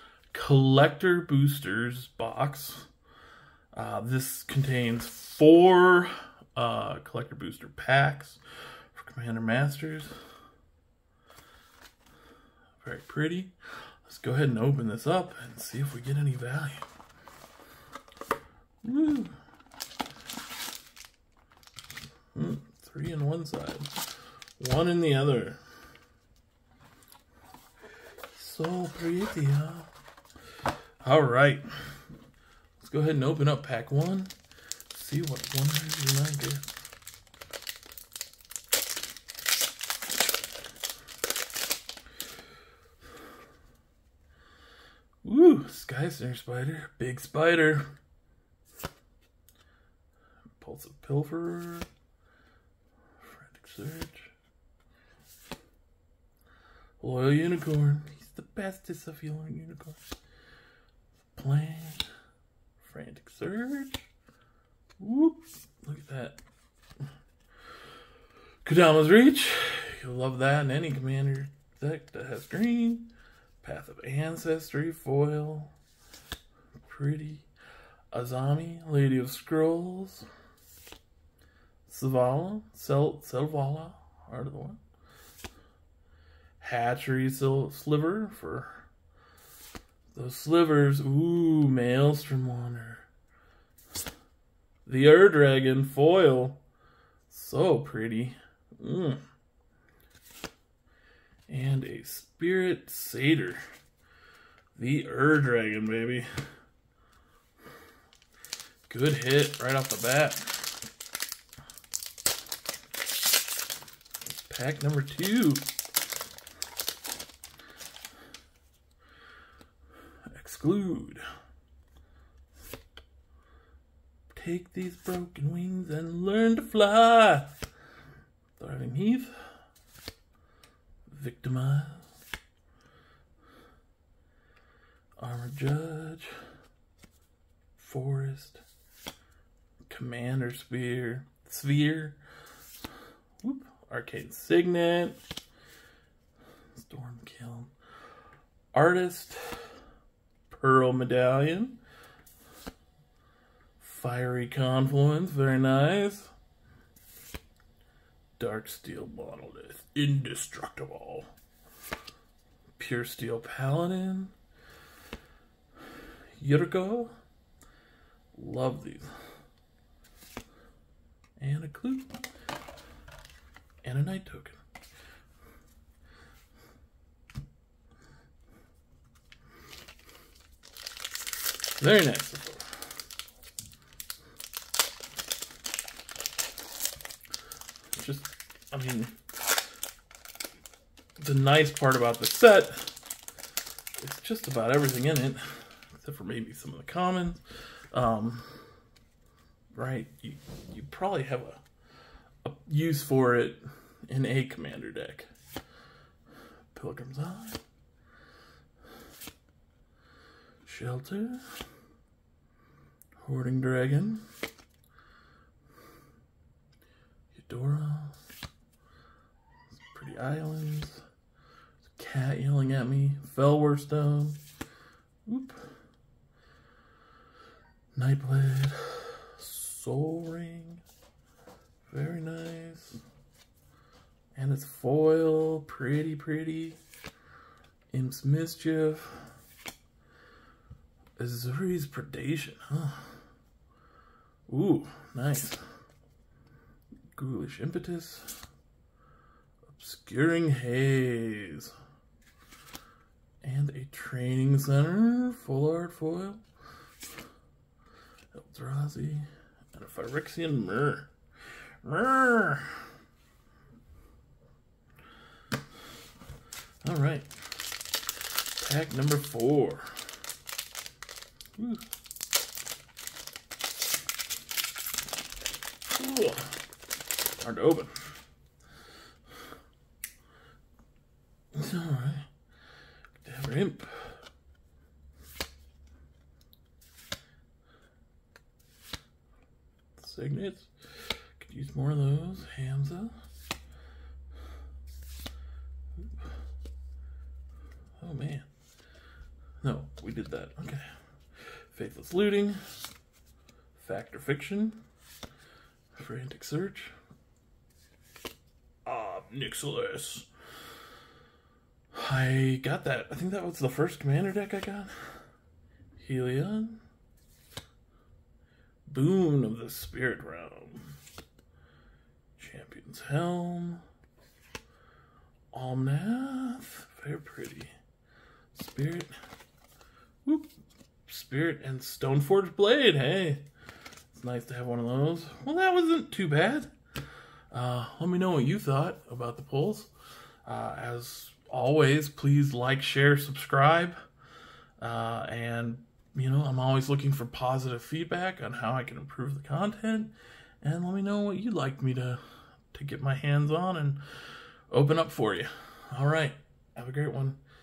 Collector Boosters box. Uh, this contains four uh, Collector Booster packs for Commander Masters. Very pretty. Let's go ahead and open this up and see if we get any value. Woo. Hmm, three on one side, one in the other. So pretty, huh? All right. Let's go ahead and open up pack one. See what wonders we might get. Woo! Sky Snare Spider. Big spider. Pulse of Pilfer. Frantic Surge. Loyal Unicorn the bestest of healing unicorns. Plan. Frantic Surge. Whoops. Look at that. Kodama's Reach. You'll love that in any commander deck that has green. Path of Ancestry foil. Pretty. Azami, Lady of Scrolls. Savala, Sel Selvala, Heart of the One hatchery sliver for those slivers. Ooh, Maelstrom Wanderer. The Ur Dragon foil. So pretty. Mm. And a Spirit Satyr. The Ur Dragon, baby. Good hit right off the bat. Pack number two. Exclude. Take these broken wings and learn to fly. Thriving Heath. Victimize. Armor Judge. Forest. Commander Sphere. Sphere. Whoop. Arcane Signet. Storm Kiln. Artist. Pearl Medallion. Fiery Confluence, very nice. Darksteel Monolith, indestructible. Puresteel Paladin. Yuriko. Love these. And a clue. And a night token. Very nice. Just, I mean, the nice part about the set is just about everything in it, except for maybe some of the commons. Um, right? You you probably have a, a use for it in a commander deck. Pilgrim's Eye. Shelter. Hoarding Dragon. Eudora. Pretty Islands. cat yelling at me. Fellwar Stone. Oop. Nightblade. Soul Ring. Very nice. And it's foil. Pretty, pretty. Imp's Mischief. Ezuri's Predation, huh? Ooh, nice. Ghoulish Impetus. Obscuring Haze. And a Training Center. Full Art Foil. Eldrazi. And a Phyrexian Myr. Myr! Alright. Pack number four. Ooh. Hard to open. It's alright. Damn imp. Signets. Could use more of those. Hamza. Oh man. No, we did that. Okay. Faithless Looting. Fact or Fiction. Frantic Search. Nixilis. I got that. I think that was the first commander deck I got. Helion. Boon of the Spirit Realm. Champion's Helm. Omnath. Very pretty. Spirit. Spirit and Stoneforge Blade. Hey. It's nice to have one of those. Well, that wasn't too bad. Uh, let me know what you thought about the polls. Uh, as always, please like, share, subscribe. Uh, and, you know, I'm always looking for positive feedback on how I can improve the content. And let me know what you'd like me to, to get my hands on and open up for you. All right. Have a great one.